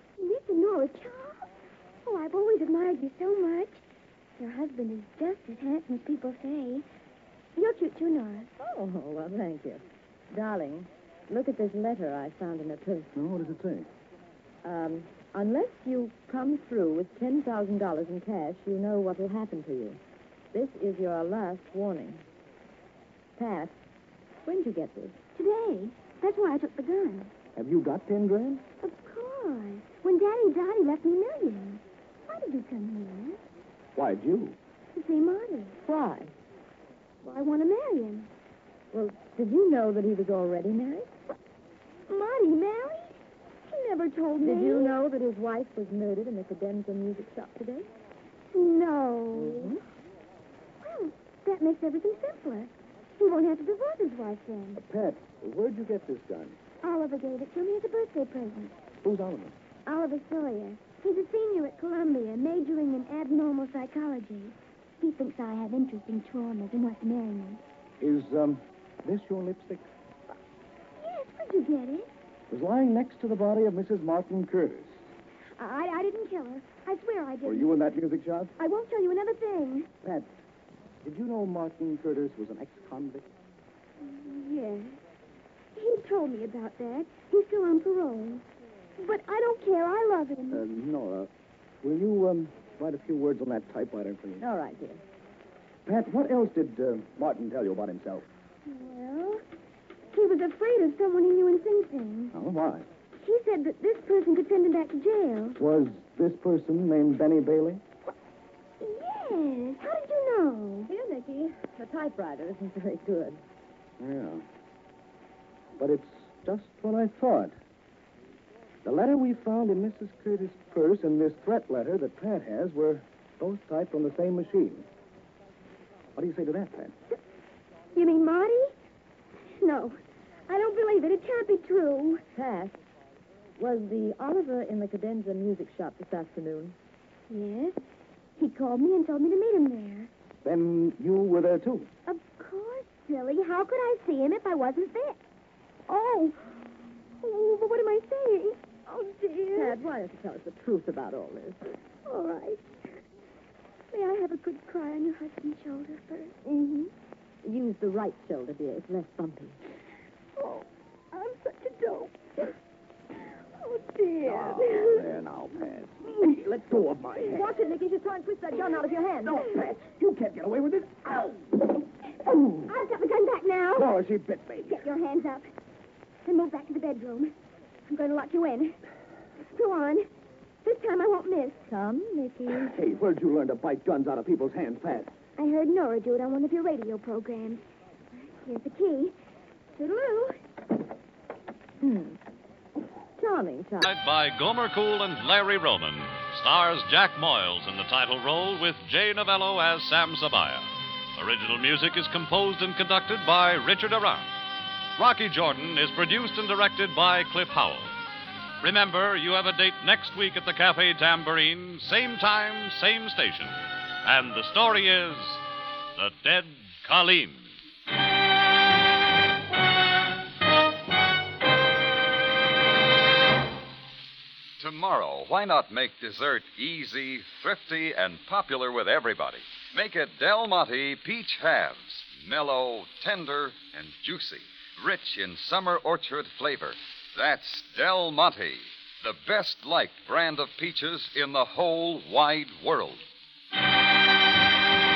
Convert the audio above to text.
you. Nick and Nora Charles. Oh, I've always admired you so much. Your husband is just as handsome as people say. You're cute too, Nora. Oh, well, thank you. Darling, look at this letter I found in her purse. No, what does it say? Um, unless you come through with $10,000 in cash, you know what will happen to you. This is your last warning. Pat, when'd you get this? Today. That's why I took the gun. Have you got ten grand? Of course. When Daddy died, he left me millions. Why did you come Why'd you? here? To see Marty. Why? Well, I want to marry him. Well, did you know that he was already married? Marty married? He never told me. Did you know that his wife was murdered in the Cadenza music shop today? Mm-hmm. No. Well, that makes everything simpler. He won't have to divorce his wife then. Uh, Pat, where'd you get this gun? Oliver gave it to me as a birthday present. Who's Oliver? Oliver Sawyer. He's a senior at Columbia, majoring in abnormal psychology. He thinks I have interesting traumas and wants to marry me. Is um, this your lipstick? Yes, where'd you get it? It was lying next to the body of Mrs. Martin Curtis. I, I didn't kill her. I swear I didn't. Were you in that music shop? I won't tell you another thing. Pat, did you know Martin Curtis was an ex-convict? Yes. He told me about that. He's still on parole. But I don't care. I love him. Uh, Nora, will you um, write a few words on that typewriter for me? All right, dear. Pat, what else did uh, Martin tell you about himself? Well, he was afraid of someone he knew in Sing Sing. Oh, why? He said that this person could send him back to jail. Was this person named Benny Bailey? Yes. How did you know? Here, Nicky. The typewriter isn't very good. Yeah. But it's just what I thought. The letter we found in Mrs. Curtis' purse and this threat letter that Pat has were both typed on the same machine. What do you say to that, Pat? You mean Marty? No. I don't believe it. It can't be true. Pat, was the Oliver in the Cadenza music shop this afternoon? Yes. He called me and told me to meet him there. Then you were there, too. Of course, silly. How could I see him if I wasn't there? Oh. Oh, but what am I saying? Oh, dear. Pat, why don't you tell us the truth about all this? All right. May I have a good cry on your husband's shoulder first? Mm-hmm. Use the right shoulder, dear. It's less bumpy. Oh, I'm such a dope. Oh, dear. Oh, there now, Pat. Let go of my Watch it, Nicky. She's trying to twist that gun out of your hand. No, Pat. You can't get away with it. Ow! Oh, I've got the gun back now. Nora, she bit me. Get your hands up. And move back to the bedroom. I'm going to lock you in. Go on. This time I won't miss. Come, Nicky. Hey, where'd you learn to bite guns out of people's hands, Pat? I heard Nora do it on one of your radio programs. Here's the key. Toodaloo. Hmm. Charming, child. Tonight by Gomer Cool and Larry Roman. Stars Jack Moyles in the title role with Jay Novello as Sam Sabaya. Original music is composed and conducted by Richard Arant. Rocky Jordan is produced and directed by Cliff Howell. Remember, you have a date next week at the Cafe Tambourine, same time, same station. And the story is The Dead Colleen. Tomorrow, why not make dessert easy, thrifty, and popular with everybody? Make it Del Monte Peach Halves. Mellow, tender, and juicy. Rich in summer orchard flavor. That's Del Monte, the best liked brand of peaches in the whole wide world.